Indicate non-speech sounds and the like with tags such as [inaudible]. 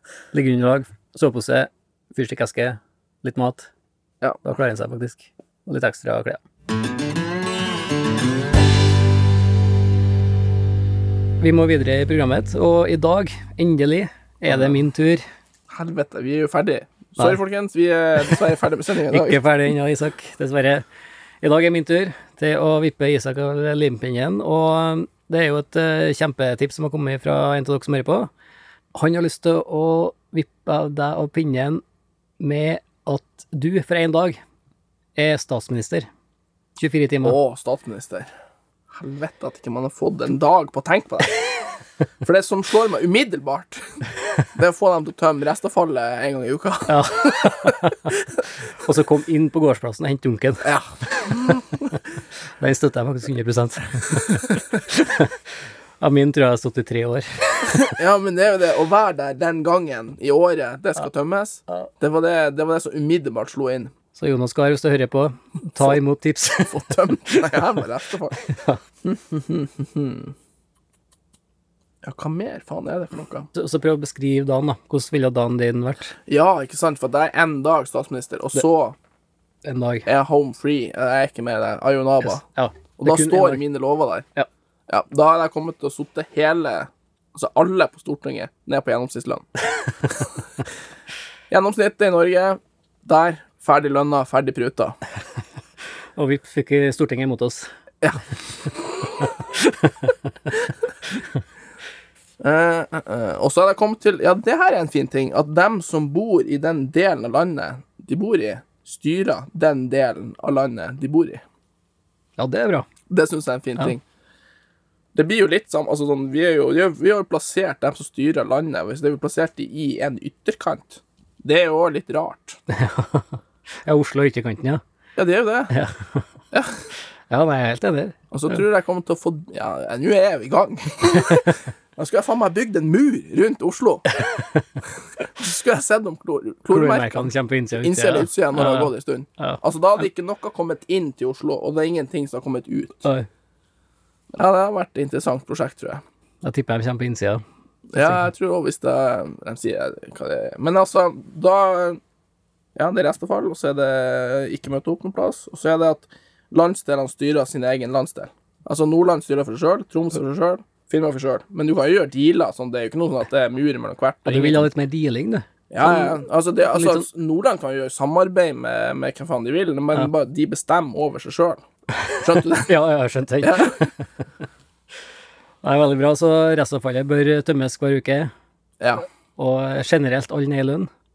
Ligge under lag, sovepose, fyrstikkeske, litt mat. Ja. Da klarer en seg faktisk. Og litt ekstra klær. Vi må videre i programmet, og i dag, endelig, er det min tur. Helvete, vi er jo ferdig. Sorry, Nei. folkens. Vi er dessverre ferdig med sendinga i dag. Ikke ferdig ennå, Isak, dessverre. I dag er min tur til å vippe Isak av limpinnen, og um, det er jo et eh, kjempetips som har kommet fra en av dere som hører på. Han har lyst til å vippe av deg av pinnen med at du for en dag er statsminister. 24 timer. Å, statsminister. Helvete at ikke man har fått en dag på å tenke på det. For det som slår meg umiddelbart, det er å få dem til å tømme restavfallet en gang i uka. Ja. og så kom inn på gårdsplassen og hente dunken. Ja. Den støtter jeg faktisk 100 Av min tror jeg har stått i tre år. ja, men det er jo det. Å være der den gangen i året det skal tømmes, Ja. det var det, det, var det som umiddelbart slo inn. Så Jonas Gahr, hvis du hører på, ta imot tips. Få [laughs] tømt det jævla restavfallet. Ja, hva mer faen er det for noe? Så, så prøv å beskrive dagen, da. Hvordan ville dagen din vært Ja, ikke sant, for det er én dag statsminister, og så en dag? er jeg home free. Jeg er ikke med der. Ayonaba. Ja. Eh, Og da det er kun en står dag. mine lover der. Ja. Ja, da har jeg kommet til å sitte hele Altså alle på Stortinget ned på [laughs] gjennomsnittslønn. Gjennomsnittet i Norge der. Ferdig lønna, ferdig pruta. Og vi fikk Stortinget imot oss. Eh, eh, eh. og så har jeg kommet til Ja, det her er en fin ting. At dem som bor i den delen av landet de bor i, styrer den delen av landet de bor i. Ja, det er bra. Det syns jeg er en fin ting. Det blir jo litt sånn, altså sånn Vi er jo vi er, vi har jo plassert dem som styrer landet, hvis det er jo plassert de i en ytterkant. Det er jo også litt rart. Ja, Oslo og ytterkanten, [laughs] ja. Ja, det er jo det. Ja, nei, jeg er helt enig. Og så tror jeg jeg kommer til å få Ja, ja, nå er vi i [laughs] gang. Da skulle jeg faen meg bygd en mur rundt Oslo. [laughs] Og så skulle jeg sett om klor- klormerkene. Kloremerkene kommer på innsida. og Innse eller utsida når det har Ja. gått en stund. Ja. Altså, da hadde ikke noe kommet inn til Oslo, og det er ingenting som har kommet ut. Oi, Ja, det har vært et interessant prosjekt, tror jeg. Da tipper jeg de kommer på innsida. Ja, jeg tror også hvis det De sier hva det er Men altså, da Ja, det er restefall, og så er det ikke møte opp noen plass. Og så er det at landsdelene styrer sin egen landsdel. Altså Nordland styrer for seg sjøl, Troms for seg sjøl, Finnmark for seg sjøl. Men du kan jo gjøre dealer, sånn. Det er jo ikke noe sånn at det er murer mellom hvert. Ja, du vil ha litt mer dealing, du. [laughs] Ja, ja. Altså, det, altså Litt sånn- Nordland kan jo gjøre samarbeid med, med hvem faen de vil, men bare, de bestemmer over seg sjøl. Skjønte [laughs] du det? Ja, ja, jeg skjønte det. [laughs] Nei, veldig bra. Så restavfallet bør tømmes hver uke. Ja. Og generelt all ned i lønn.